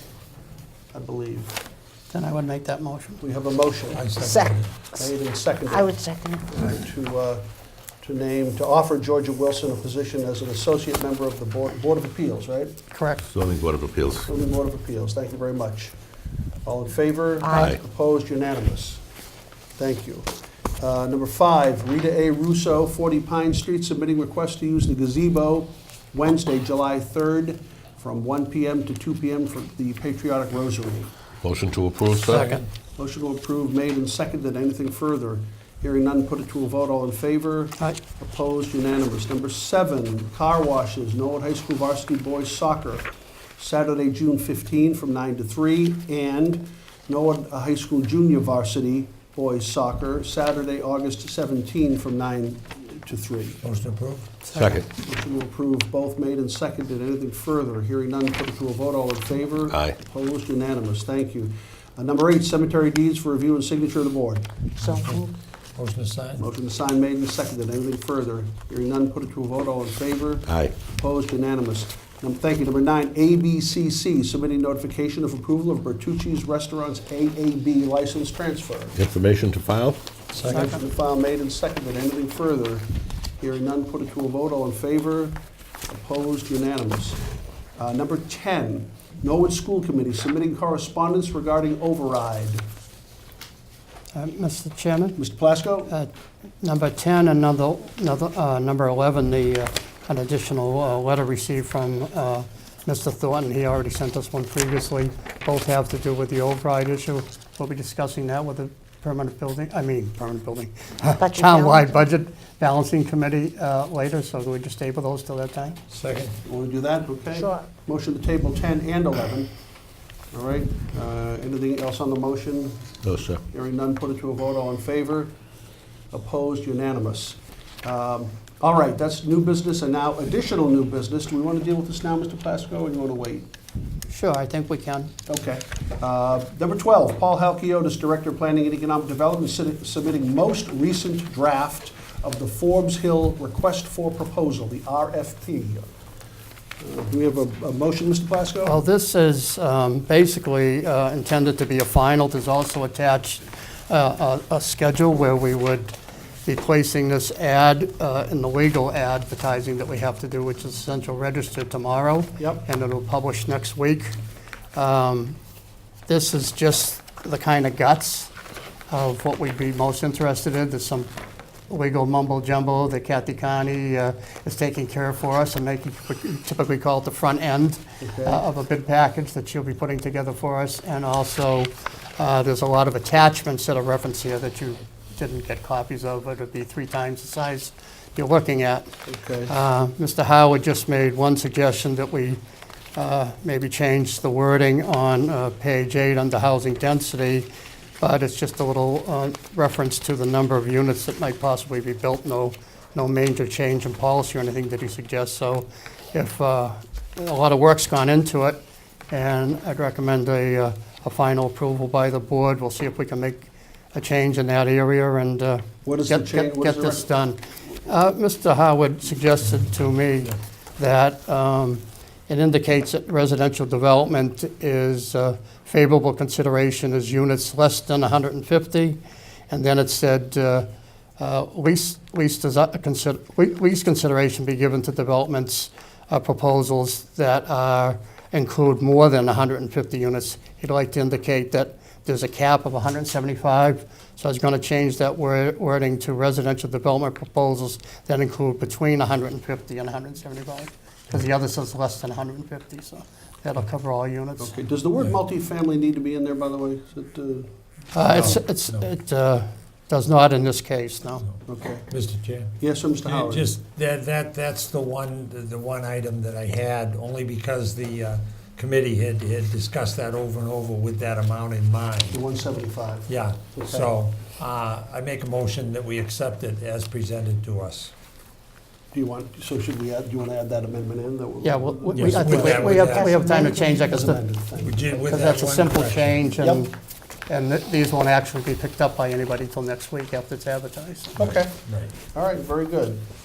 I believe. Then I would make that motion. We have a motion I second Second. it. made and seconded. I would second it. to, uh, to name, to offer Georgia Wilson a position as an associate member of the Board, Board of Appeals, right? Correct. zoning board of appeals. From the Board of Appeals, thank you very much. All in favor? Aye. Aye. Opposed, unanimous. Thank you. Uh, Number five, Rita A. Russo, 40 Pine Street, submitting request to use the gazebo Wednesday, July 3rd, from 1 PM to 2 PM for the Patriotic Rosary. Motion to approve, sir? Second. Motion to approve made and seconded. Anything further? Hearing none, put it to a vote. All in favor? Aye. Opposed, unanimous. Number seven, car washes, Norwood High School varsity boys soccer, Saturday, June 15, from 9 to 3, and Norwood High School junior varsity boys soccer, Saturday, August 17, from 9 to 3. Motion approved? Second. Motion to approve both made and seconded. Anything further? Hearing none, put it to a vote. All in favor? Aye. Opposed, unanimous. Thank you. Uh, Number eight, cemetery deeds for review and signature of the board. So Uh, moved. Motion to sign? Motion to sign made and seconded. Anything further? Hearing none, put it to a vote. All in favor? Aye. Opposed, unanimous. Num- Thank you. Number nine, ABCC, submitting notification of approval of Bertucci's Restaurants AAB license transfer. Information to file? Motion Second? to file made and seconded. Anything further? Hearing none, put it to a vote. All in favor? Opposed, unanimous. Uh, Number 10, Norwood School Committee submitting correspondence regarding override. Uh, Mr. Chairman, Mr. Plasko? uh, number 10, another, another, uh, number 11, the, uh, an additional uh, letter received from uh, Mr. Thornton. He already sent us one previously. Both have to do with the override issue. We'll be discussing that with the permanent building, I mean, permanent building, Budget townwide balance. budget balancing committee uh, later, so can we just table those till that time? Second? Want to do that? Okay. Sure. Motion to table 10 and 11. All right. Uh, Anything else on the motion? No, sir. Hearing none, put it to a vote. All in favor? Opposed? Unanimous. Um, All right, that's new business and now additional new business. Do we want to deal with this now, Mr. Plasko, or do you want to wait? Sure, I think we can. Okay. Uh, Number 12, Paul Halkiotis, Director of Planning and Economic Development, sit- submitting most recent draft of the Forbes Hill Request for Proposal, the RFP. Uh, Do we have a a motion, Mr. Plasko? Well, this is um, basically uh, intended to be a final. There's also attached uh, a a schedule where we would be placing this ad uh, in the legal advertising that we have to do, which is essential register tomorrow. Yep. And it'll publish next week. Um, This is just the kind of guts of what we'd be most interested in. There's some legal mumbo jumbo that Kathy Connie uh, is taking care of for us and making, we typically call it the front end Okay. uh, of a bid package that she'll be putting together for us. And also, uh, there's a lot of attachments that are referenced here that you didn't get copies of, but it'd be three times the size you're looking at. Okay. Uh, Mr. Howard just made one suggestion that we uh, maybe change the wording on uh, page eight under housing density, but it's just a little uh, reference to the number of units that might possibly be built, no, no major change in policy or anything that he suggests. So if, uh, a lot of work's gone into it, and I'd recommend a, uh, a final approval by the board. We'll see if we can make a change in that area and uh, What is the get, change- get what is get the this done. Uh, Mr. Howard suggested to me that um, it indicates that residential development is uh, favorable consideration as units less than 150, and then it said uh, uh, least, least, desi- uh, consider- le- least consideration be given to developments uh, proposals that are, include more than 150 units. He'd like to indicate that there's a cap of 175, so I was going to change that wor- wording to residential development proposals that include between 150 and 175, because the other says less than 150, so that'll cover all units. Okay, does the word multifamily need to be in there, by the way? Is it, uh, Uh, It's, it's, No, no. it uh, does not in this case, no. okay. Mr. Chair? Yes, sir, Mr. Yeah, Howard? Just, that, that, that's the one, the- the one item that I had, only because the uh, committee had, had discussed that over and over with that amount in mind. The 175. Yeah, Okay. so uh, I make a motion that we accept it as presented to us. Do you want, so should we add, do you want to add that amendment in? that we- Yeah, well, we- we- Yes, I think with we that- we have, we have with time to that. change that, As because amended, thank you. We did with Because that's a that one simple correction. change, and, Yep. and th- these won't actually be picked up by anybody till next week after it's advertised. Okay, Right. all right, very good.